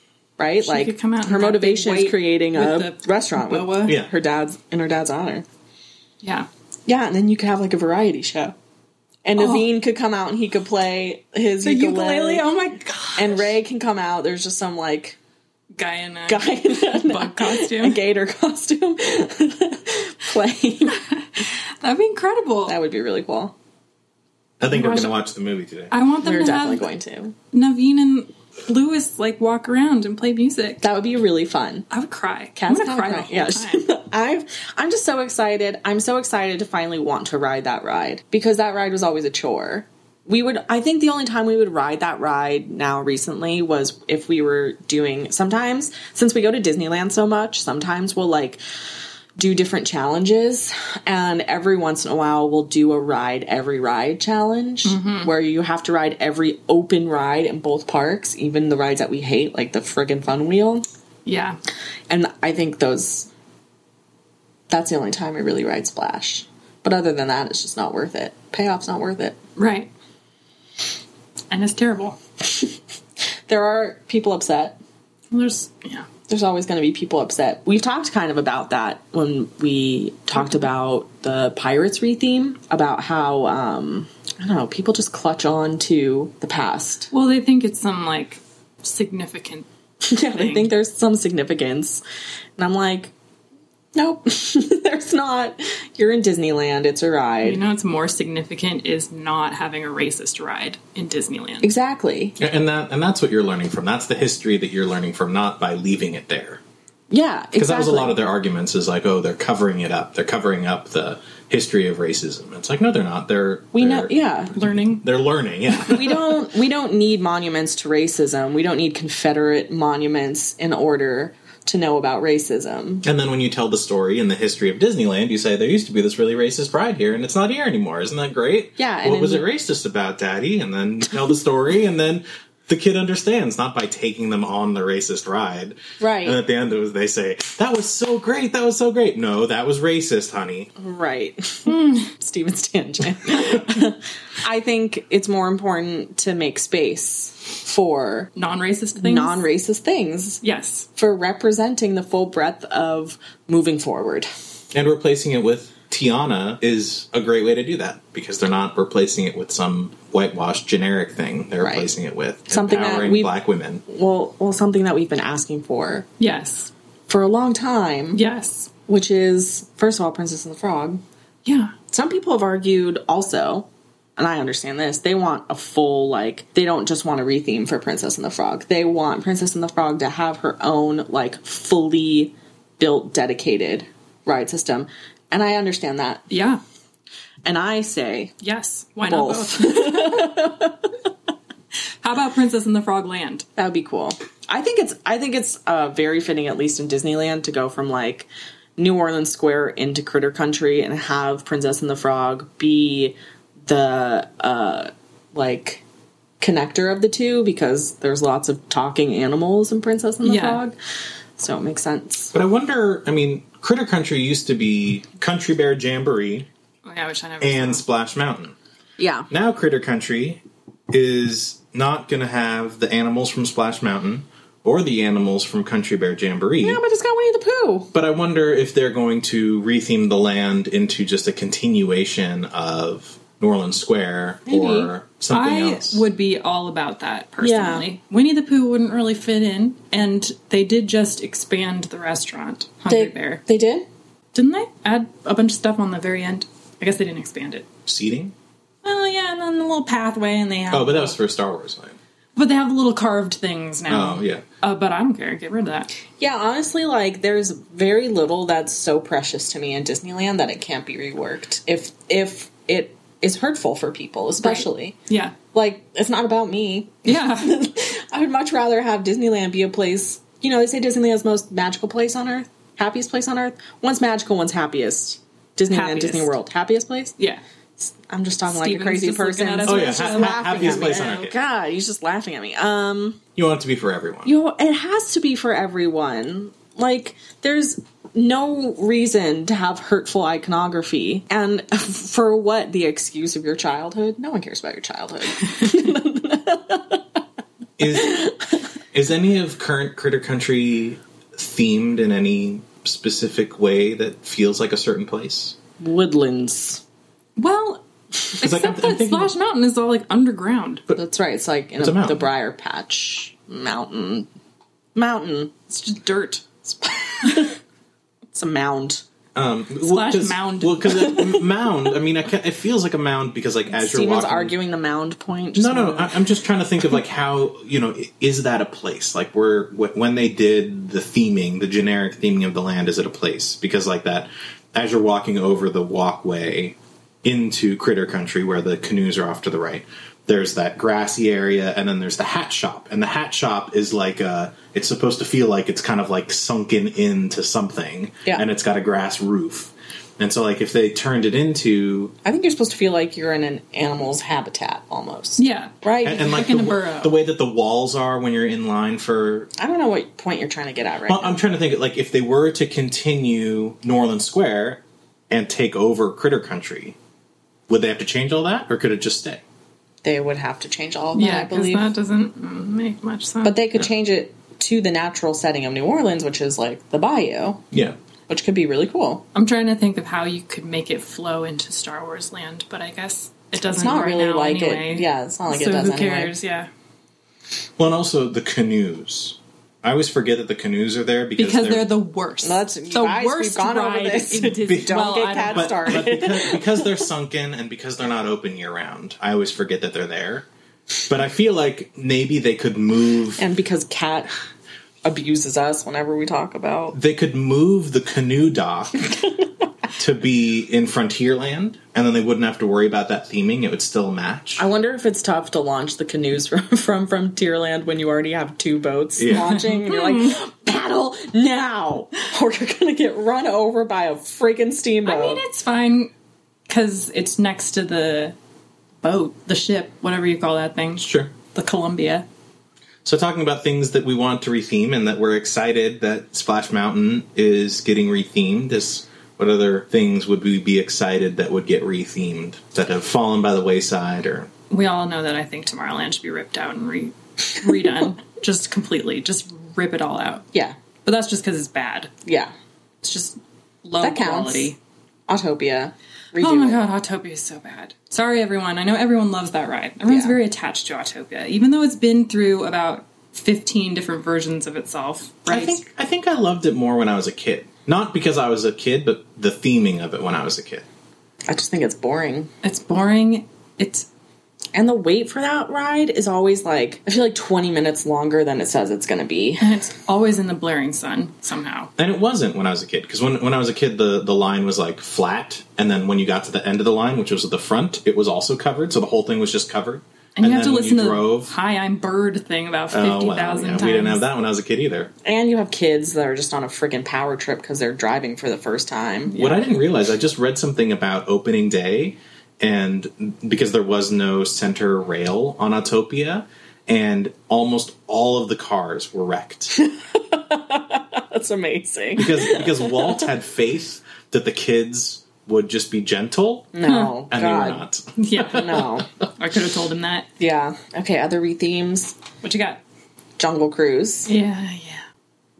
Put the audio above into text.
Right? like could come out in her that big motivation is white creating a with the restaurant with boa. Yeah. her dad's in her dad's honor. Yeah. Yeah, and then you could have like a variety show. And Oh. Naveen could come out and he could play his The ukulele. ukulele. Oh my god. And Ray can come out. There's just some like guy in a guy in a, bug costume. a gator costume playing. That'd be incredible. that would be really cool. I Oh think we're Gosh. going to watch the movie today. I want them We're to definitely have going to. Naveen and Lewis like walk around and play music. That would be really fun. I would cry. Cat's I'm gonna cry. kinda The crying. whole Yeah, time. she- I've I'm just so excited. I'm so excited to finally want to ride that ride because that ride was always a chore. We would I think the only time we would ride that ride now recently was if we were doing sometimes since we go to Disneyland so much, sometimes we'll like do different challenges and every once in a while we'll do a ride every ride challenge Mm-hmm. where you have to ride every open ride in both parks, even the rides that we hate like the friggin' fun wheel. yeah. And I think those. That's the only time I really ride Splash. But other than that, it's just not worth it. Payoff's not worth it. Right. And it's terrible. There are people upset. Well, there's yeah. There's always going to be people upset. We've talked kind of about that when we talked about the Pirates retheme, about how, um, I don't know, people just clutch on to the past. Well, they think it's some like significant. yeah, they think there's some significance. And I'm like, nope, there's not. You're in Disneyland, it's a ride. You know, it's more significant is not having a racist ride in Disneyland. exactly. and that and that's what you're learning from. That's the history that you're learning from, not by leaving it there. Yeah, exactly. Because that was a lot of their arguments is like, oh, they're covering it up. They're covering up the history of racism. It's like, no, they're not. They're We they're- know, yeah. Learning. They're learning, yeah. We don't we don't need monuments to racism. We don't need Confederate monuments in order to know about racism. and then when you tell the story and the history of Disneyland, you say there used to be this really racist ride here, and it's not here anymore. Isn't that great? Yeah, and What then was you- it racist about, Daddy? And then tell the story, and then the kid understands not by taking them on the racist ride. Right. And at the end, it was, they say that was so great. That was so great. No, that was racist, honey. Right. Steven Stangen. Hmm. I think it's more important to make space for Non-racist things. non-racist things Yes. for representing the full breadth of moving forward. And replacing it with Tiana is a great way to do that because they're not replacing it with some whitewashed generic thing. They're Right. replacing it with Something that empowering we- black women. Well, well something that we've been asking for Yes. for a long time, Yes. which is first of all Princess and the Frog. Yeah. some people have argued also and i understand this they want a full like they don't just want a retheme for princess and the frog they want princess and the frog to have her own like fully built dedicated ride system and i understand that Yeah. and i say Yes. Why Both. not both? How about Princess and the Frog Land? that would be cool i think it's i think it's uh, very fitting at least in disneyland to go from like new orleans square into critter country and have princess and the frog be the uh, like connector of the two because there's lots of talking animals in Princess and the Yeah. Frog. So it makes sense. But I wonder, I mean, Critter Country used to be Country Bear Jamboree Oh, yeah, which I never and saw. Splash Mountain. Yeah. Now Critter Country is not going to have the animals from Splash Mountain or the animals from Country Bear Jamboree. Yeah, but it's got Winnie the Pooh. But I wonder if they're going to retheme the land into just a continuation of New Orleans Square or something I else. would be all about that personally. Winnie the Pooh wouldn't really fit in, and they did just expand the restaurant, Hungry They, Bear. they did? Didn't they? Add a bunch of stuff on the very end. I guess they didn't expand it. Seating? Oh yeah, and then the little pathway, and they have Oh, but that was for Star Wars. Right? but they have the little carved things now. Oh, yeah. Uh, but I don't care. Get rid of that. Yeah, honestly, like there's very little that's so precious to me in Disneyland that it can't be reworked. If if it is hurtful for people, especially. Yeah. Like, it's not about me. Yeah. I would much rather have Disneyland be a place. You know, they say Disneyland's most magical place on earth, happiest place on earth. One's magical, one's happiest. Disneyland, Happiest. Disney World, happiest place. yeah. I'm just talking like a Steven's crazy just looking person. at us Oh, Oh yeah. yeah, Just ha- laughing ha- at happiest me. place on earth. Oh, God, he's just laughing at me. Um, You want it to be for everyone. you know, it has to be for everyone. Like, there's no reason to have hurtful iconography. And for what? The excuse of your childhood? No one cares about your childhood. is is any of current Critter Country themed in any specific way that feels like a certain place? Woodlands. Well, except like, I'm- that I'm thinking- Slash Mountain is all like underground. That's right. It's like in It's a mountain. the Briar Patch mountain. Mountain. It's just dirt. It's a mound. Um, Slash 'cause- mound. Well, because mound. I mean, I can, it feels like a mound because like as you're Steven's walking. arguing the mound point. no, no. I- I'm just trying to think of like how you know i- is that a place? Like where wh- when they did the theming, the generic theming of the land, is it a place? Because like that, as you're walking over the walkway into Critter Country, where the canoes are off to the right, there's that grassy area, and then there's the hat shop, and the hat shop is like a. It's supposed to feel like it's kind of like sunken into something, Yeah. and it's got a grass roof. And so, like, if they turned it into I think you're supposed to feel like you're in an animal's habitat almost. Yeah. Right? and, and like Like in the, a burrow. the way that the walls are when you're in line for I don't know what point you're trying to get at right well, now. Oh, i'm trying to think like if they were to continue new orleans square and take over critter country would they have to change all that or could it just stay They would have to change all of that, Yeah, I because believe. that doesn't mm, make much sense. But they could change it to the natural setting of New Orleans, which is like the bayou, yeah which could be really cool. I'm trying to think of how you could make it flow into Star Wars land, but I guess it doesn't. It's not right really now like anyway. it. Yeah, it's not like so it does who anyway. cares? Yeah, well and also the canoes i always forget that the canoes are there because, because they're they're the worst. Well, that's- you the guys, we've worst gone over ride this. in Disney. Don't well, get I Cat know. but, Sorry. but because, because they're sunken and because they're not open year round i always forget that they're there but i feel like maybe they could move And because Cat abuses us whenever we talk about they could move the canoe dock to be in Frontierland, and then they wouldn't have to worry about that theming. It would still match. I wonder if it's tough to launch the canoes from from Frontierland when you already have two boats Yeah. launching and you're like, paddle now, or you're gonna get run over by a freaking steamboat. I mean, it's fine because it's next to the boat, the ship, whatever you call that thing, sure. the Columbia. So, talking about things that we want to retheme and that we're excited that Splash Mountain is getting rethemed, is what other things would we be excited that would get rethemed that have fallen by the wayside or We all know that I think Tomorrowland should be ripped out and re- redone, just completely, just rip it all out. yeah, But that's just because it's bad. yeah. It's just low That counts. quality. Autopia. Redo Oh my it. god, Autopia is so bad. Sorry, everyone. I know everyone loves that ride. Everyone's Yeah. very attached to Autopia, even though it's been through about 15 different versions of itself, right? I think I think I loved it more when I was a kid. Not because I was a kid, but the theming of it when I was a kid. I just think it's boring. it's boring. It's And the wait for that ride is always like, I feel like 20 minutes longer than it says it's going to be. and it's always in the blaring sun somehow. And it wasn't when I was a kid, because when, when I was a kid, the, the line was like flat, and then when you got to the end of the line, which was at the front, it was also covered, so the whole thing was just covered. And, you have then to when listen you to drove, the "Hi, I'm Bird" thing about fifty oh, thousand well, yeah, times. we didn't have that when I was a kid either. And you have kids that are just on a freaking power trip because they're driving for the first time. What I didn't realize, I just read something about opening day, and because there was no center rail on Autopia, and almost all of the cars were wrecked. That's amazing. because, because Walt had faith that the kids would just be gentle, No, and they were God. not. Yeah, No. I could have told him that. Yeah. Okay, other rethemes. What you got? Jungle Cruise. Yeah, yeah,